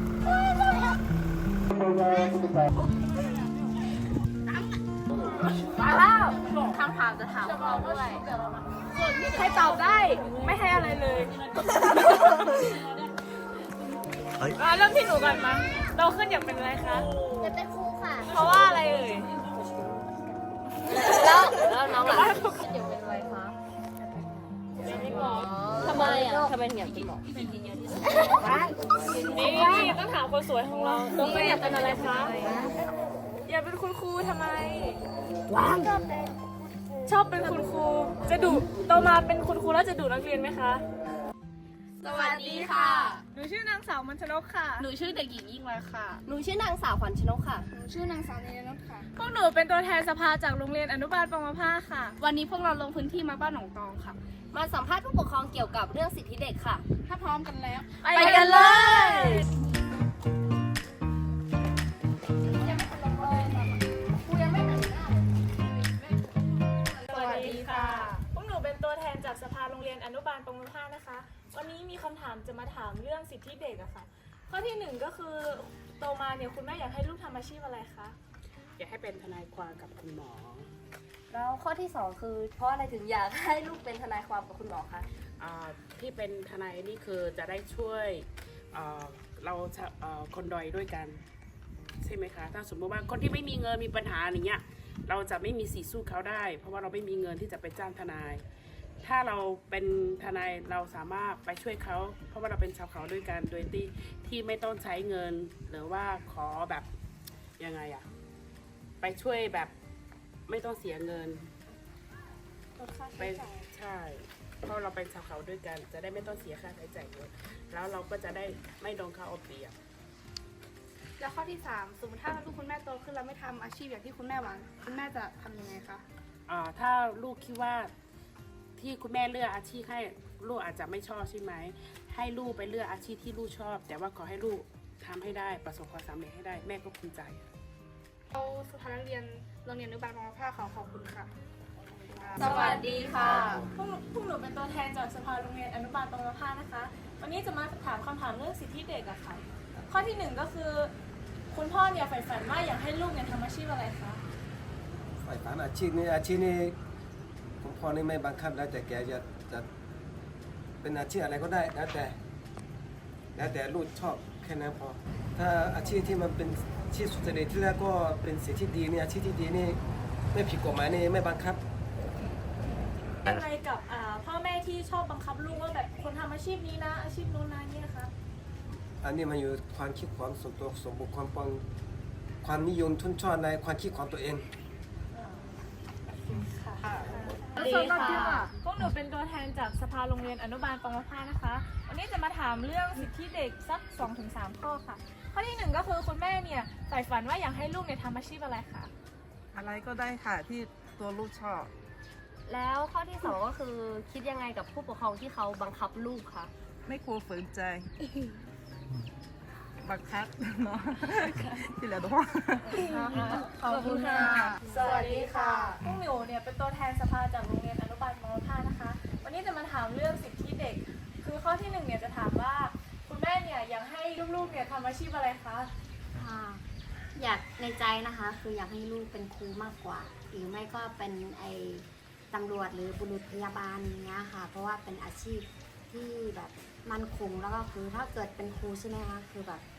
มาแล้วคำถามจะถามเราด้วยใครตอบได้ ไม่ให้อะไรเลยอะเริ่มที่หนูก่อนมั้งโตขึ้นอยากเป็นอะไรคะจะเป็นครูค่ะ เพราะว่าอะไรเอ่ย อะทำไมถึงอยากเป็นหมอนี่ต้องถามคนสวยของเราโตขึ้นอยากเป็นอะไรคะอยากเป็นคุณครูทำไมชอบเป็นคุณครูจะดุโตมาเป็นคุณครูแล้วจะดุนักเรียนไหมคะ สวัสดีค่ะ หนูชื่อนางสาวมัญชนกค่ะ หนูชื่อเด็กหญิงยิ่งรักค่ะ หนูชื่อนางสาวขวัญชนกค่ะ หนูชื่อนางสาวเนยนนท์ค่ะ พวกหนูเป็นตัวแทนสภาจากโรงเรียนอนุบาลปองมะผ้าค่ะ วันนี้พวกเราลงพื้นที่มาบ้านหนองตองค่ะ มาสัมภาษณ์ผู้ปกครองเกี่ยวกับเรื่องสิทธิเด็กค่ะ ถ้าพร้อมกันแล้ว ไปกันเลย สวัสดีค่ะ พวกหนูเป็นตัวแทนจากสภาโรงเรียนอนุบาลปองมะผ้านะคะ วันนี้มีคำถามจะมาถามเรื่องสิทธิเด็กอะค่ะ ข้อที่หนึ่งก็คือโตมาเนี่ยคุณแม่อยากให้ลูกทำอาชีพอะไรคะ อยากให้เป็นทนายความกับคุณหมอ แล้วข้อที่สองคือเพราะอะไรถึงอยากให้ลูกเป็นทนายความกับคุณหมอคะอาที่เป็นทนายนี่คือจะได้ช่วยอ่าเราจะเอ่อคนดอยด้วยกัน ใช่ไหมคะ ถ้าสมมติว่าคนที่ไม่มีเงินมีปัญหาอย่างเงี้ยเราจะไม่มีสีสู้เขาได้ เพราะว่าเราไม่มีเงินที่จะไปจ้างทนาย ถ้าเราเป็นทนายเราสามารถไปช่วยเขาเพราะว่าเราเป็นชาวเขาด้วยกันโดยที่ที่ไม่ต้องใช้เงิน หรือว่าขอแบบยังไงอะไปช่วยแบบไม่ต้องเสียเงินไปใช่ เพราะเราเป็นชาวเขาด้วยกัน จะได้ไม่ต้องเสียค่าใช้จ่ายเยอะแล้วเราก็จะได้ไม่โดนเขาเอาเปรียบแล้วข้อที่3สมมติถ้าลูกคุณแม่โตขึ้นแล้วไม่ทำอาชีพอย่างที่คุณแม่หวังคุณแม่จะทำยังไงคะ อ่าถ้าลูกคิดว่า ที่คุณแม่เลือกอาชีพให้ลูกอาจจะไม่ชอบใช่ไหม ให้ลูกไปเลือกอาชีพที่ลูกชอบ แต่ว่าขอให้ลูกทำให้ได้ประสบความสำเร็จให้ได้แม่ก็ภูมิใจเราสภานักเรียนโรงเรียนอนุบาลมอภาขอขอบคุณค่ะ สวัสดีค่ะพวกหนูพวกหนูเป็นตัวแทนจากสภาโรงเรียนอนุบาลปองมะผ้านะคะ วันนี้จะมาถามคำถามเรื่องสิทธิเด็กอะค่ะ ข้อที่หนึ่งก็คือ คุณพ่อเนี่ยใฝ่ฝันว่าอยากให้ลูกเนี่ยทำอาชีพอะไรคะฝ่ายฝันอาชีพนี้อาชีพนี้ผม พ่อนี่ไม่บังคับแล้วแต่แกจะจะเป็นอาชีพอะไรก็ได้แล้วแต่แล้วแต่ลูกชอบแค่นั้นพอ ถ้าอาชีพที่มันเป็นอาชีพสุจริตที่แรกก็เป็นสิ่งที่ดีเนี่ยอาชีพที่ดีนี่ไม่ผิดกฎหมายนี่ไม่บังคับยังไงกับอ่าพ่อแม่ที่ชอบบังคับลูกว่าแบบคนทำอาชีพนี้นะ อาชีพนู้นนะเนี่ยคะอันนี้มันอยู่ความคิดความส่วนตัวสมบุคคลความความนิยมทุนชอบในความคิดของตัวเองสวัส ดีค่ะพวกหนูเป็นตัวแทนจากสภาโรงเรียนอนุบาลปองมะผ้านะคะ วันนี้จะมาถามเรื่องสิทธิเด็กสัก2อถึงสข้อค่ะ ข้อที่หนึ่งก็คือคุณแม่เนี่ยใฝ่ฝันว่าอยากให้ลูกเนี่ยทำอาชีพอะไรคะ อะไรก็ได้ค่ะที่ตัวลูกชอบ แล้วข้อที่สองก็คือคิดยังไงกับผู้ปกครองที่เขาบังคับลูกคะ ไม่กลัวฝืนใจ บังคับเนาะที่เหลือตัวขอบคุณค่ะ สวัสดีค่ะพวกหนูเนี่ยเป็นตัวแทนสภาจากโรงเรียนอนุบาลมอท่านะคะ วันนี้จะมาถามเรื่องสิทธิเด็ก คือข้อที่หนึ่งเนี่ยจะถามว่า คุณแม่เนี่ยอยากให้ลูกๆเนี่ยทำอาชีพอะไรคะค่ะอยากในใจนะคะ คืออยากให้ลูกเป็นครูมากกว่า หรือไม่ก็เป็นไอตำรวจหรือบุรุษพยาบาลอย่างเงี้ยค่ะ เพราะว่าเป็นอาชีพที่แบบมั่นคงแล้วก็คือถ้าเกิดเป็นครูใช่ไหมคะคือแบบ